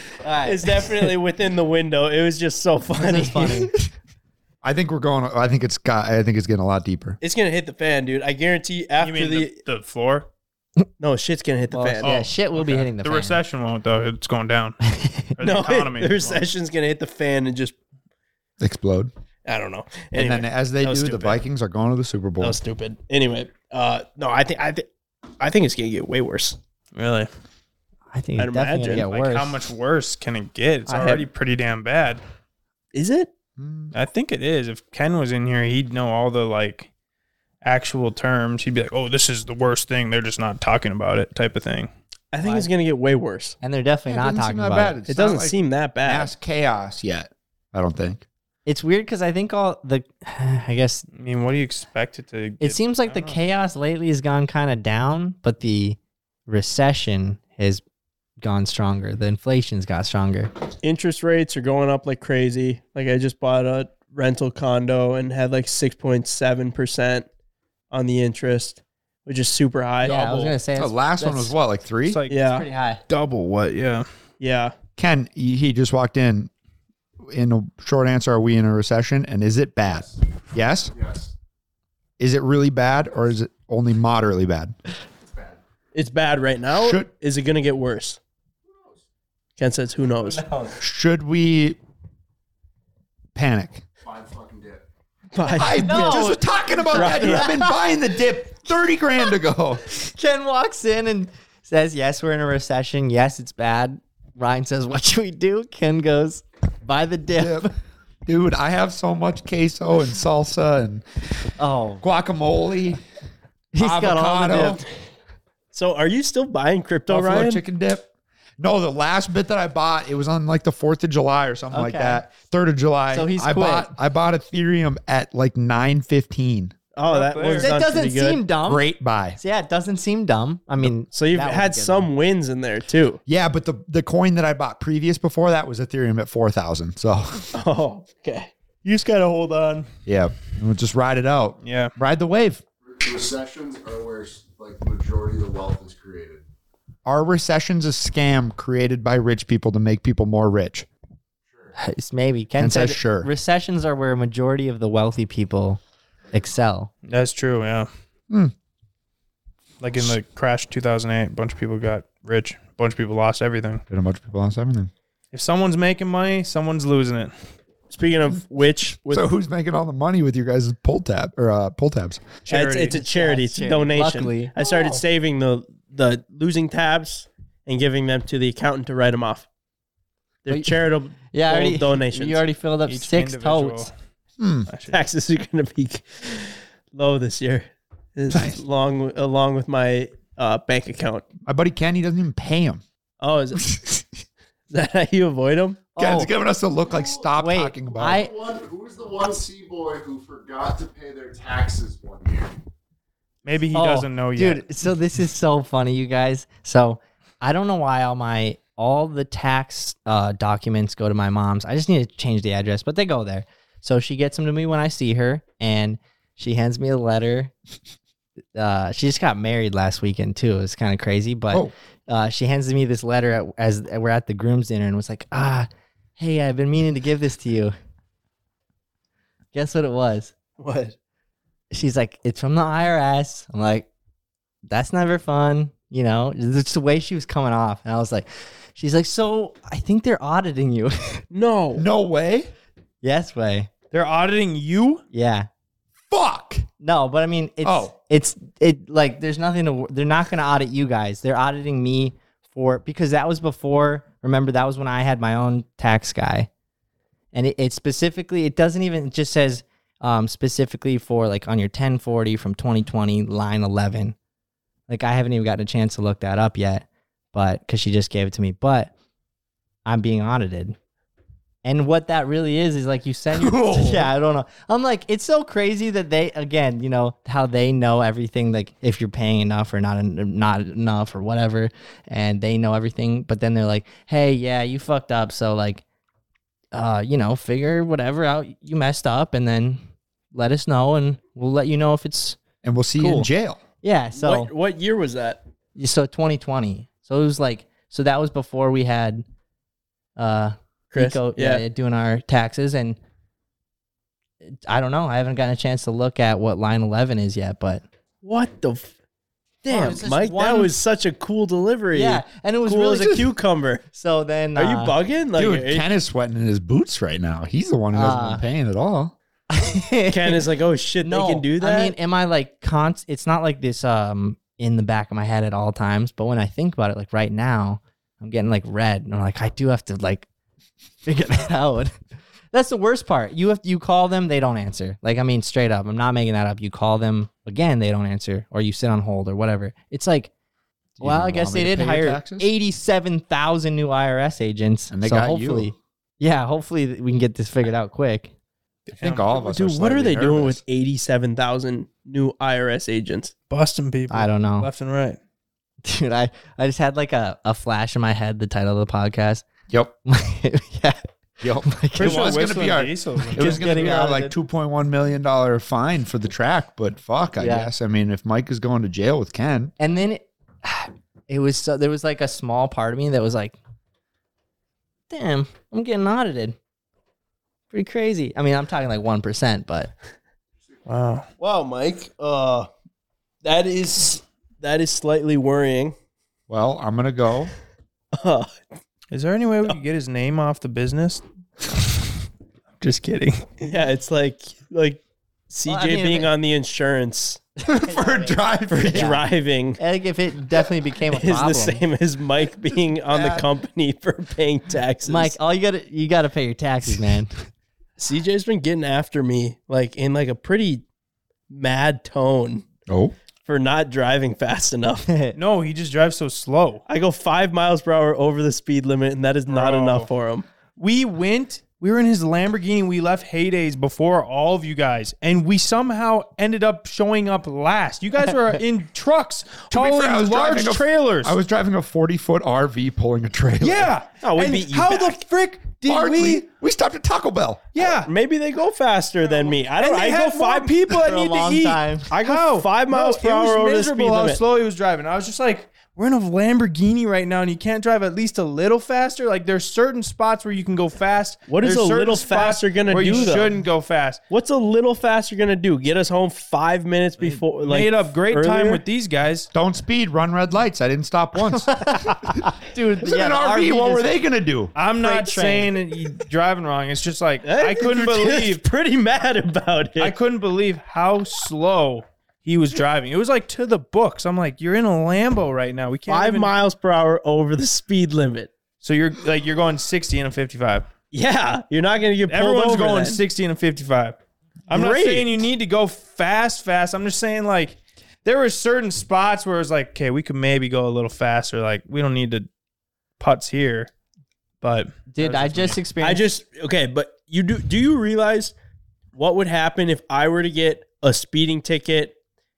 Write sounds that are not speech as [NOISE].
all right. It's definitely within the window. It was just so funny. [LAUGHS] That's funny. I think we're going. I think it's got. I think it's getting a lot deeper. [LAUGHS] It's gonna hit the fan, dude. I guarantee. You After mean the, the, the floor? no shit's gonna hit the Well, fan. Oh, yeah, shit will be hitting the, The fan. recession won't though. It's going down. Or [LAUGHS] no, the economy. the is going- recession's gonna hit the fan and just Explode. I don't know. And Anyway, then as they that do, was the stupid. Vikings are going to the Super Bowl. That was stupid. Anyway, uh, no, I think I think I think it's gonna get way worse. Really? I think I'd it's definitely gonna imagine, get like worse. how much worse can it get? It's I have- already pretty damn bad. Is it? I think it is. If Ken was in here, he'd know all the like actual terms. He'd be like, "Oh, this is the worst thing. They're just not talking about it," type of thing. I think it's gonna get way worse. and they're definitely Yeah, it not doesn't seem talking that about bad. it. It's It doesn't not like seem that bad. mass chaos yet. I don't think. It's weird because I think all the, [SIGHS] I guess I mean, what do you expect it to? it seems like the chaos lately has gone kind of down, but the recession has gone stronger. The inflation's got stronger. Interest rates are going up like crazy. Like I just bought a rental condo and had like six point seven percent on the interest, which is super high. yeah, I was gonna say The that's- Oh, last one that's- was what, like three? It's like yeah, pretty [LAUGHS] high. double what? Yeah. yeah. Ken, he he just walked in. In a short answer, are we in a recession? And is it bad? Yes. Yes. Is it really bad, or is it only moderately bad? It's bad right now. Should- Is it going to get worse? Ken says, "Who knows?" Should we panic? I just was talking about that. Dude. I've been buying the dip thirty grand [LAUGHS] ago. Ken walks in and says, "Yes, we're in a recession. Yes, it's bad." Ryan says, "What should we do?" Ken goes, "Buy the dip." Dip. Dude, I have so much queso and salsa and Oh, guacamole, he's got all the avocado, dip. So, are you still buying crypto, buffalo Ryan? chicken dip. No, the last bit that I bought, it was on like the Fourth of July or something like Okay. that. Third of July. So he's I quit. bought I bought Ethereum at like nine fifteen. Oh, that Not fair. was That doesn't pretty good. seem dumb. Great buy. So, yeah, it doesn't seem dumb. I mean, So you've that was had a good some one. wins in there [LAUGHS] too. Yeah, but the the coin that I bought previous before that was Ethereum at four thousand. So [LAUGHS] Oh, okay. You just gotta hold on. yeah, we'll just ride it out. Yeah. Ride the wave. Recessions are where like the majority of the wealth is created. Are recessions a scam created by rich people to make people more rich? It's maybe Ken And says said sure. recessions are where a majority of the wealthy people excel. That's true. Yeah. Hmm. Like in the crash 2008, a bunch of people got rich. A bunch of people lost everything. Did a bunch of people lost everything. If someone's making money, someone's losing it. Speaking of which, with so who's making all the money with your guys' pull tab or uh, pull tabs? it's, charity. it's a charity, it's a charity. Oh. donation. Luckily. I started saving the the losing tabs and giving them to the accountant to write them off. They're Wait. charitable Yeah, I already, donations. You [LAUGHS] already filled up Each six individual- totes. I should- taxes are going to be low this year, It's along along with my uh, bank account. My buddy Ken, he doesn't even pay him. Oh, is, it, [LAUGHS] is that how you avoid them? Ken's Oh. giving us a look like stop Wait, talking about I it. One, who was the one sea boy who forgot to pay their taxes one year? Maybe he Oh, doesn't know yet. Dude, so this is so funny, you guys. So I don't know why all my all the tax uh, documents go to my mom's. I just need to change the address, but they go there. So she gets them to me when I see her, and she hands me a letter. Uh, she just got married last weekend too. It was kind of crazy, but Oh. uh, she hands me this letter at, as we're at the groom's dinner and was like, "Ah, hey, I've been meaning to give this to you." Guess what it was? What? She's like, it's from the IRS. I'm like, that's never fun. You know, it's the way she was coming off. And I was like, she's like, so I think they're auditing you. [LAUGHS] No. No way. yes, way. They're auditing you? Yeah. Fuck. No, but I mean, it's Oh. it's it like there's nothing to. wor- They're not going to audit you guys. They're auditing me for because that was before. Remember, that was when I had my own tax guy, and it, it specifically it doesn't even it just says um, specifically for like on your 1040 from 2020 line 11. Like I haven't even gotten a chance to look that up yet, but because she just gave it to me, but I'm being audited. And what that really is is like you send your [LAUGHS] yeah I don't know I'm like it's so crazy that they again you know how they know everything like if you're paying enough or not en- not enough or whatever and they know everything but then they're like hey yeah you fucked up so like uh you know figure whatever out you messed up and then let us know and we'll let you know if it's And we'll see you in Cool. jail. yeah so what, what year was that? so 2020 so it was like so that was before we had uh Chris? Nico, Yeah. yeah. doing our taxes and i don't know i haven't gotten a chance to look at what line 11 is yet but What the? F- Damn, it's just Mike, that one- was such a cool delivery. yeah and it was cool really as a cucumber. so then Are you uh, bugging? Like, Dude, are you- Ken is sweating in his boots right now. He's the one who hasn't Uh, been paying at all. [LAUGHS] Ken is like, oh shit, they can do that. I mean, am I like const? It's not like this um in the back of my head at all times, but when I think about it, like right now, I'm getting like red, and I'm like, I do have to like [LAUGHS] figure that out. [LAUGHS] That's the worst part. You have you call them, they don't answer. Like I mean, straight up, I'm not making that up. You call them again, they don't answer, or you sit on hold or whatever. It's like. you Well, I want guess me they to did pay your hire taxes? eighty-seven thousand new IRS agents, And they so got hopefully, you. yeah, hopefully th- we can get this figured out quick. I think all of us. Dude, what are slightly they doing nervous. with 87,000 new IRS agents? Busting people. I don't know. Left and right. dude i i just had like a, a flash in my head the title of the podcast [LAUGHS] Yep. yeah [LAUGHS] Yep. First First one was going to Whistling be our. [LAUGHS] Diesel. It was going to getting be our audited. like two point one million dollar fine for the track, but fuck, I Yeah. guess. I mean, if Mike is going to jail with Ken, and then it, [SIGHS] it was so there was like a small part of me that was like damn i'm getting audited pretty crazy i mean i'm talking like 1% but Wow. Wow, Mike. Uh, that is that is slightly [LAUGHS] worrying. well, I'm going to go. [LAUGHS] Uh, Is there any way we could get his name off the business? Just kidding. yeah, it's like like CJ Well, I mean, if being it- on the insurance for driving. for driving I think if it definitely [LAUGHS] became a is problem the same as [LAUGHS] Mike being on the company for paying taxes. mike all you gotta you gotta pay your [LAUGHS] taxes man CJ's been getting after me like in like a pretty mad tone Oh, for not driving [LAUGHS] fast enough. No, he just drives so slow. I go five miles per hour over the speed limit, and that is not Bro. enough for him. We went. We were in his Lamborghini. We left Heydays before all of you guys, and we somehow ended up showing up last. You guys were [LAUGHS] in trucks, be all fair, I in was large driving a- trailers. I was driving a 40 foot RV pulling a trailer. yeah. Oh, we And beat you how the back. frick did Hardly. we? We stopped at Taco Bell. Yeah. uh, Maybe they go faster than me. I don't. And they I go had more [LAUGHS] five people For that a need long to eat. time. I go five miles per hour over the speed How limit. slow he was driving. I was just like, we're in a Lamborghini right now, and you can't drive at least a little faster. Like there's certain spots where you can go fast. What is There's a certain little spots faster gonna where you do, though? shouldn't go fast. What's a little faster gonna do? Get us home five minutes before. Like Made up great time earlier? [LAUGHS] with these guys. Don't speed, run red lights. I didn't stop once. Dude, in yeah, an the RV, RV what were just- they going to do? I'm not train. saying that [LAUGHS] you driving wrong. It's just like Eh? I couldn't You're just believe pretty mad about it. I couldn't believe how slow he was driving. It was like to the books. I'm like, you're in a Lambo right now. We can't five even- miles per hour over the speed limit. So you're like you're going 60 and a 55. Yeah, you're not gonna get pulled Everyone's over going then. 60 and a 55. I'm Great. not saying you need to go fast, fast. I'm just saying like there were certain spots where it was like, okay, we could maybe go a little faster. Like we don't need to putts here, but did i just I experience just okay, but you do. Do you realize what would happen if I were to get a speeding ticket